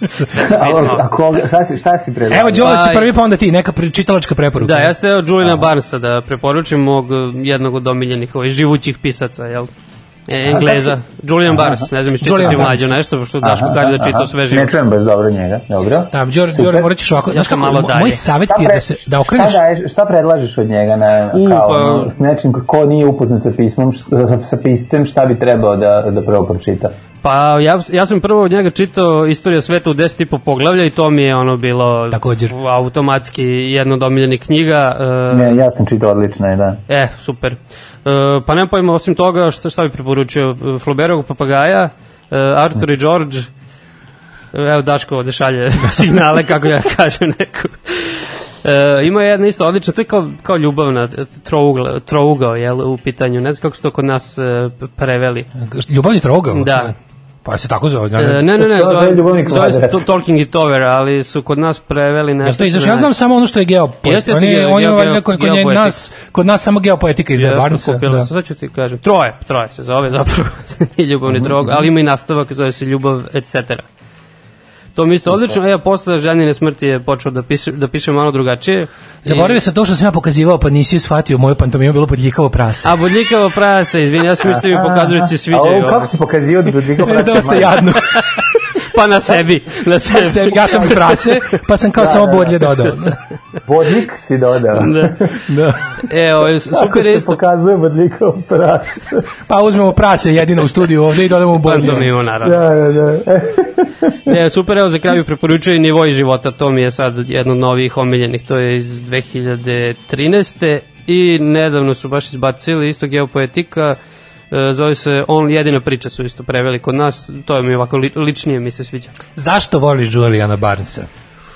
A, a koga, šta si, šta si predao? Evo, Đorđe, Aj. prvi pa onda ti, neka čitalačka preporuka. Da, ja ste evo Juliana Barnesa da preporučim mog eh, jednog od omiljenih ovaj, živućih pisaca, jel? E, Engleza, Julian Bars, ne znam, iščitati Barnes. mlađo nešto, pošto Daško kaže da čitao sve živo. Ne čujem baš dobro njega, dobro. Da, Đor. Đor, morat ćeš ovako. Ja sam malo dalje. Moj savjet ti je da se da okreneš. Šta, daješ, šta predlažeš od njega na, U, kao, pa- s nečim ko nije upoznat sa pismom, sa, sa piscem, šta bi trebao da, da prvo pročita? Pa ja, ja sam prvo od njega čitao Istorija sveta u 10 i po poglavlja i to mi je ono bilo Također. automatski jedna od omiljenih knjiga. e, Ne, ja sam čitao odlično, je, da. E, super. E, pa nema pojma, osim toga, šta, šta bi preporučio? E, Flaubertovog papagaja, e, Arthur i George, E, evo Daško ovde šalje signale, kako ja kažem neku. E, ima jedna isto odlična, to je kao, kao ljubavna trougla, trougao jel, u pitanju, ne znam kako se to kod nas e, preveli. Ljubavni trougao. Da. Pa se tako zove. E, ne, ne, ne, To je zove, se Talking It Over, ali su kod nas preveli nešto. Jel to izašlo? Ja znam samo ono što je geopoetika. Jeste, jeste, On je, geo- on je kod, kod, nje- nas, kod nas samo geopoetika Barnesa. kupili Da. sad ću ti kažem. Troje, troje se zove zapravo, nije ljubavni drog, ali ima i nastavak, zove se ljubav, etc. To mi isto odlično, e, a posle ženjene smrti je počeo da piše, da piše malo drugačije. I- Zaboravio sam to što sam ja pokazivao, pa nisi shvatio moju pantomimu, bilo podljikavo prase. A bodljikavo prase, izvini, ja sam mislio da mi ti se A ovo, sviđaju. kako si pokazio da Meni je dosta jadno. Pa na sebi, na sebi. Sebi- ja sam i prase, pa sam kao Da, samo da, da. bodlje dodao. Bodnik si dodao. Da. da. E, ovo, je super Kako isto. pokazuje Budvika prase? Pa uzmemo prase jedino u studiju ovde i dodamo u bodlje. Pantomimu, naravno. Da, da, da. Ne, super, evo za kraj bih preporučio i nivoj života, to mi je sad jedno od novih omiljenih, to je iz 2013. I nedavno su baš izbacili isto geopoetika, zove se On jedina priča su isto preveli kod nas, to mi ovako li, ličnije mi se sviđa. Zašto voliš Juliana Barnesa?